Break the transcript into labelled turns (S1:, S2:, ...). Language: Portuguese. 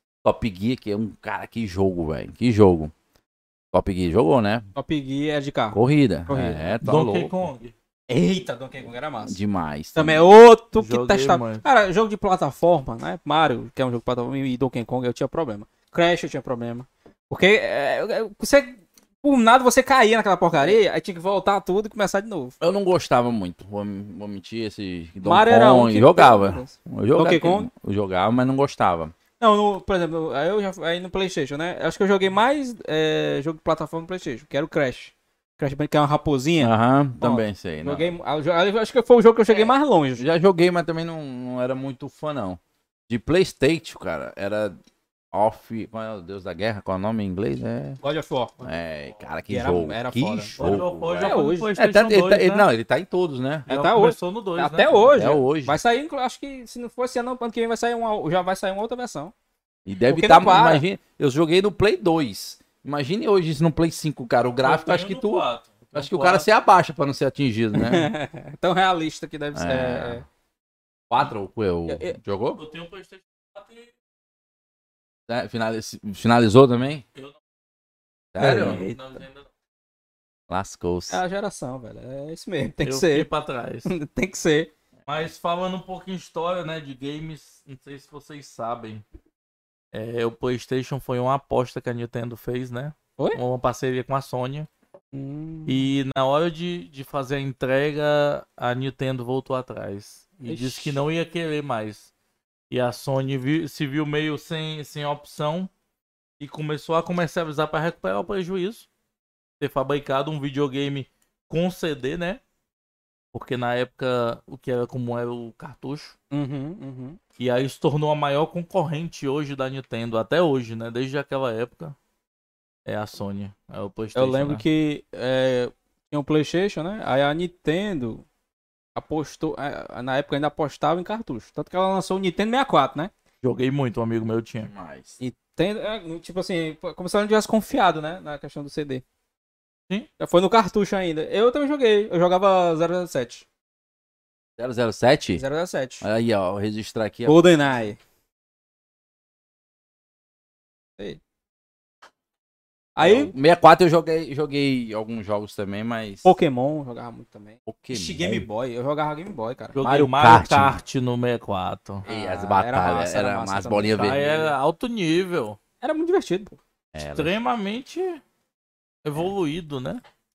S1: Top Gear, que é um cara, que jogo, velho. Que jogo. Top Gear jogou, né?
S2: Top Gear era de carro.
S1: Corrida.
S2: Ah, Corrida.
S1: É, tá
S3: Donkey
S1: louco.
S3: Kong.
S2: Eita, Donkey Kong era massa.
S1: Demais.
S2: Também é outro que
S3: Joguei
S2: testa.
S3: muito.
S2: Cara, jogo de plataforma, né? Mario, que é um jogo de plataforma, e Donkey Kong, eu tinha problema. Crash, eu tinha problema. Porque é, é, você. Por nada você caía naquela porcaria, aí tinha que voltar tudo e começar de novo.
S1: Eu não gostava muito. Vou, vou mentir, esse Donkey
S2: Mario era um.
S1: Kong.
S2: que-
S1: Jogava. Eu jogava,
S2: Donkey Kong?
S1: eu jogava, mas não gostava.
S2: Não, no- por exemplo, aí eu já aí no PlayStation, né? Acho que eu joguei mais é, jogo de plataforma no PlayStation, que era o Crash. Crash Bandicoot, que é uma raposinha.
S1: Aham, também sei. não.
S2: joguei, ah, jo- ali acho que foi o jogo que eu
S3: É.
S2: cheguei mais longe.
S1: Já joguei, mas também não, não era muito fã, não. De Playstation, cara, era Off... Qual é o Deus da Guerra? Qual é o nome em inglês? É...
S2: God of War. né?
S1: É, cara, que
S2: E era-
S1: jogo.
S2: era
S1: que
S2: foda.
S1: jogo.
S3: Hoje
S1: velho.
S2: até
S3: eu
S2: hoje.
S1: É, tá- ele tá- ele- Não, ele tá em todos, né?
S2: até hoje.
S3: no né? 2,
S2: Até né? hoje. é.
S1: Até hoje.
S2: Vai sair, inclu- acho que se não fosse ano, ano que vem vai sair uma, já vai sair uma outra versão.
S1: E deve
S2: Porque
S1: estar.
S2: não para.
S1: imagina, eu joguei no Play 2. Imagine hoje isso no Play 5, cara. O gráfico, acho que tu. Acho que o cara se abaixa pra não ser atingido, né?
S2: É tão realista que deve ser.
S1: É.
S2: é, é.
S1: 4 eu,
S2: Eu- eu-
S1: jogou?
S3: Eu tenho um PlayStation 4 e
S1: É, finaliz- Finalizou também?
S3: eu não.
S1: Sério?
S2: Eita.
S3: não, ainda não.
S1: Lascou-se.
S2: É a geração, velho. É isso mesmo. Tem que
S3: eu fiquei
S2: ser.
S3: pra trás.
S2: Tem que ser.
S3: Mas falando um pouquinho de história, né, de games, não sei se vocês sabem. É, o PlayStation foi uma aposta que a Nintendo fez, né?
S2: Foi?
S3: Uma parceria com a Sony. E na hora de, de fazer a entrega, a Nintendo voltou atrás. E
S2: Ixi.
S3: disse que não ia querer mais. E a Sony vi- se viu meio sem, sem opção e começou a comercializar para recuperar o prejuízo. Ter fabricado um videogame com CD, né? Porque na época o que era comum era o cartucho.
S2: Uhum, uhum.
S3: E aí se tornou a maior concorrente hoje da Nintendo, até hoje, né? Desde aquela época. É a Sony. É o
S2: Eu
S3: PlayStation,
S2: lembro
S3: né?
S2: que é, tinha um PlayStation, né? Aí a Nintendo apostou. é, Na época ainda apostava em cartucho. Tanto que ela lançou o Nintendo 64, né?
S3: Joguei muito, um amigo meu tinha.
S1: Demais.
S2: Tem- é, tipo assim, como se ela não tivesse confiado, né? Na questão do CD.
S3: Sim.
S2: Foi no cartucho ainda. Eu também joguei. Eu jogava 007.
S1: 007?
S2: 007.
S1: Olha Aí, ó, registrar aqui. ó.
S2: GoldenEye. Aí. Aí,
S1: 64 eu joguei, joguei alguns jogos também, mas.
S2: Pokémon eu jogava muito também.
S1: Pokémon.
S2: Ixi, Game Boy. Eu jogava Game Boy, cara.
S3: Joguei
S1: Mario
S3: Mario,
S1: Kart,
S3: Kart, no 64.
S1: E
S2: Ah,
S1: as
S2: era
S1: batalhas,
S2: massa, era
S1: era
S2: massa
S1: umas
S2: também.
S1: bolinhas
S2: Tá,
S3: Aí
S1: vermelhas.
S3: era alto nível.
S2: Era muito divertido, pô.
S1: Era.
S3: Extremamente evoluído, né?